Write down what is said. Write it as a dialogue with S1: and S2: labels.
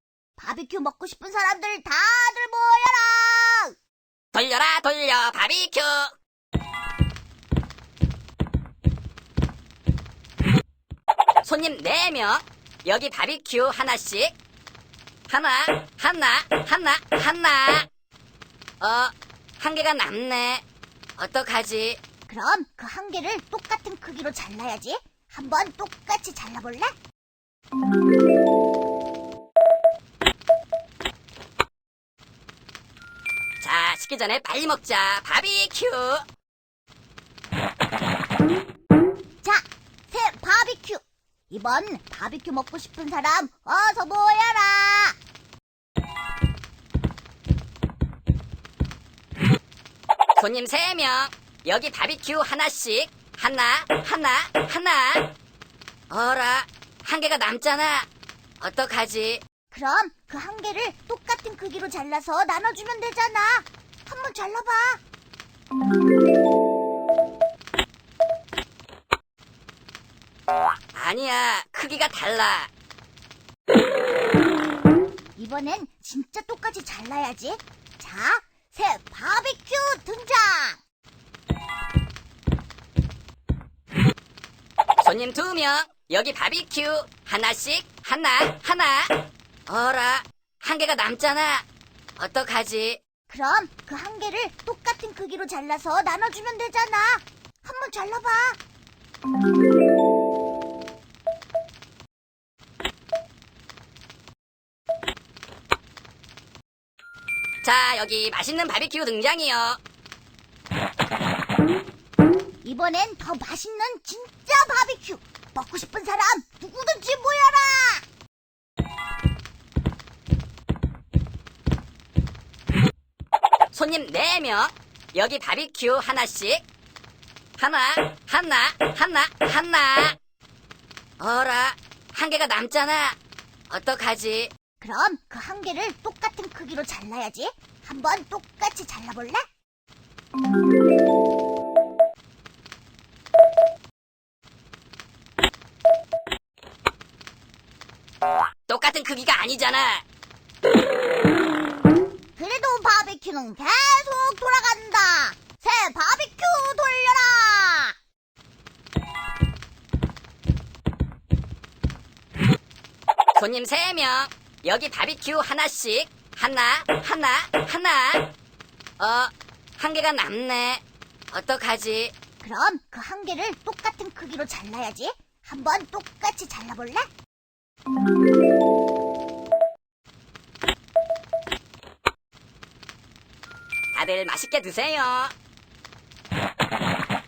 S1: 바비큐 먹고 싶은 사람들 다들 모여라!
S2: 돌려라 돌려 바비큐 손님 4명 여기 바비큐 하나씩 하나 하나 하나 하나 어 한 개가 남네 어떡하지
S1: 그럼 그 한 개를 똑같은 크기로 잘라야지. 한번 똑같이 잘라볼래?
S2: 자 식기 전에 빨리 먹자. 바비큐.
S1: 자, 새 바비큐! 이번 바비큐 먹고 싶은 사람 어서 모여라!
S2: 손님 3명. 여기 바비큐 하나씩. 하나 하나 하나. 어라 한 개가 남잖아 어떡하지
S1: 그럼 그 한 개를 똑같은 크기로 잘라서 나눠주면 되잖아. 한번 잘라봐.
S2: 아니야 크기가 달라
S1: 이번엔 진짜 똑같이 잘라야지. 자, 새 바비큐 등장!
S2: 손님 2명 여기 바비큐. 하나씩 하나 하나. 어라 한 개가 남잖아. 어떡하지?
S1: 그럼 그 한 개를 똑같은 크기로 잘라서 나눠주면 되잖아. 한번 잘라봐.
S2: 자 여기 맛있는 바비큐 등장이요
S1: 이번엔 더 맛있는 진짜 바비큐! 먹고 싶은 사람 누구든지 모여라!
S2: 손님 4명 여기 바비큐 하나씩 하나 하나 하나 하나 어라 한 개가 남잖아 어떡하지
S1: 그럼 그 한 개를 똑같은 크기로 잘라야지. 한번 똑같이 잘라볼래?
S2: 똑같은 크기가 아니잖아
S1: 그래도 바비큐는 계속 돌아간다. 새 바비큐 돌려라!
S2: 손님 3명 여기 바비큐 하나씩 하나 하나 하나 어 한 개가 남네 어떡하지
S1: 그럼 그 한 개를 똑같은 크기로 잘라야지. 한번 똑같이 잘라볼래?
S2: 다들 맛있게 드세요.